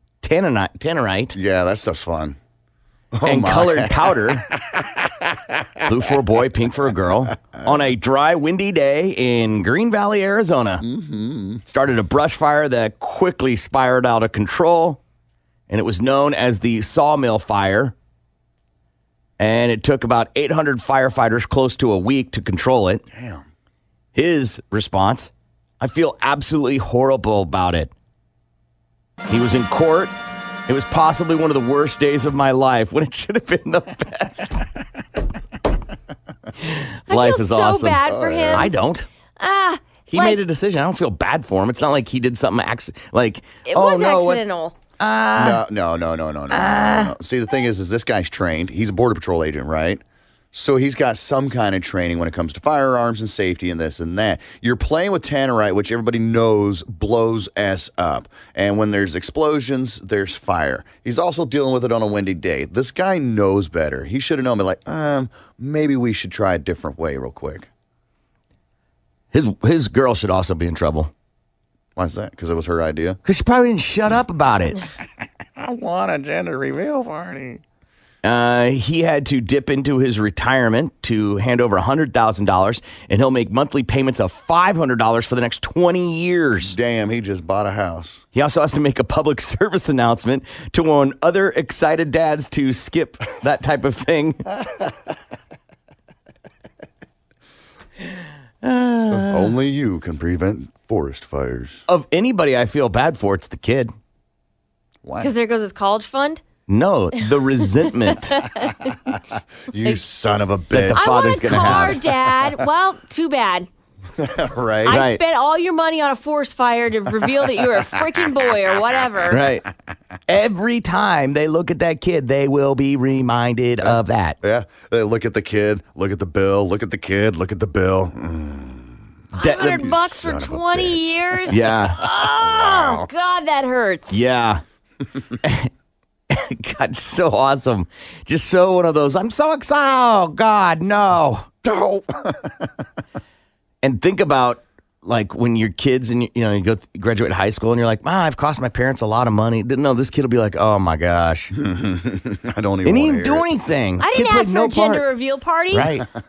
tanninite, tannerite Yeah, that stuff's fun. and Oh my. colored powder. Blue for a boy, pink for a girl. On a dry, windy day in Green Valley, Arizona. Started a brush fire that quickly spiraled out of control. And it was known as the Sawmill Fire. And it took about 800 firefighters close to a week to control it. Damn. His response I feel absolutely horrible about it. He was in court. It was possibly one of the worst days of my life when it should have been the best. I life feel is so awesome. bad for him. I don't. ah, He like, made a decision. I don't feel bad for him. It's not like he did something acc- like It oh was no, what- accidental. No, no, no, no, no, no, no, no. See, the thing is, is this guy's trained. He's a border patrol agent, right? So he's got some kind of training when it comes to firearms and safety and this and that. You're playing with tannerite, which everybody knows blows s up. And when there's explosions, there's fire. He's also dealing with it on a windy day. This guy knows better. He should have known. But like, um, maybe we should try a different way, real quick. his his girl should also be in trouble Why's that? Because it was her idea. because she probably didn't shut up about it. I want a gender reveal party. Uh, he had to dip into his retirement to hand over $100,000, and he'll make monthly payments of $500 for the next 20 years. Damn, he just bought a house. He also has to make a public service announcement to warn other excited dads to skip that type of thing. Only you can prevent forest fires. of anybody I feel bad for, it's the kid. Why? Because there goes his college fund. No, the resentment You son of a that the bitch. I father's want a going to car, have. Dad. Well, too bad. right? I Right. spent all your money on a forest fire to reveal that you're a freaking boy or whatever. Right. Every time they look at that kid, they will be reminded of that. Yeah. They look at the kid, look at the bill, look at the kid, look at the bill. Mm, That- Hundred bucks for son of a twenty years. yeah. Oh God, that hurts. Yeah. God, so awesome. Just so one of those. I'm so excited. Oh, God, no. No. And think about like when your kids and you know you go th- graduate high school and you're like, Ma, I've cost my parents a lot of money. No, this kid will be like, Oh my gosh, and I don't even he didn't want to do hear it. anything. I Kid didn't played ask for no a gender part. reveal party. Right.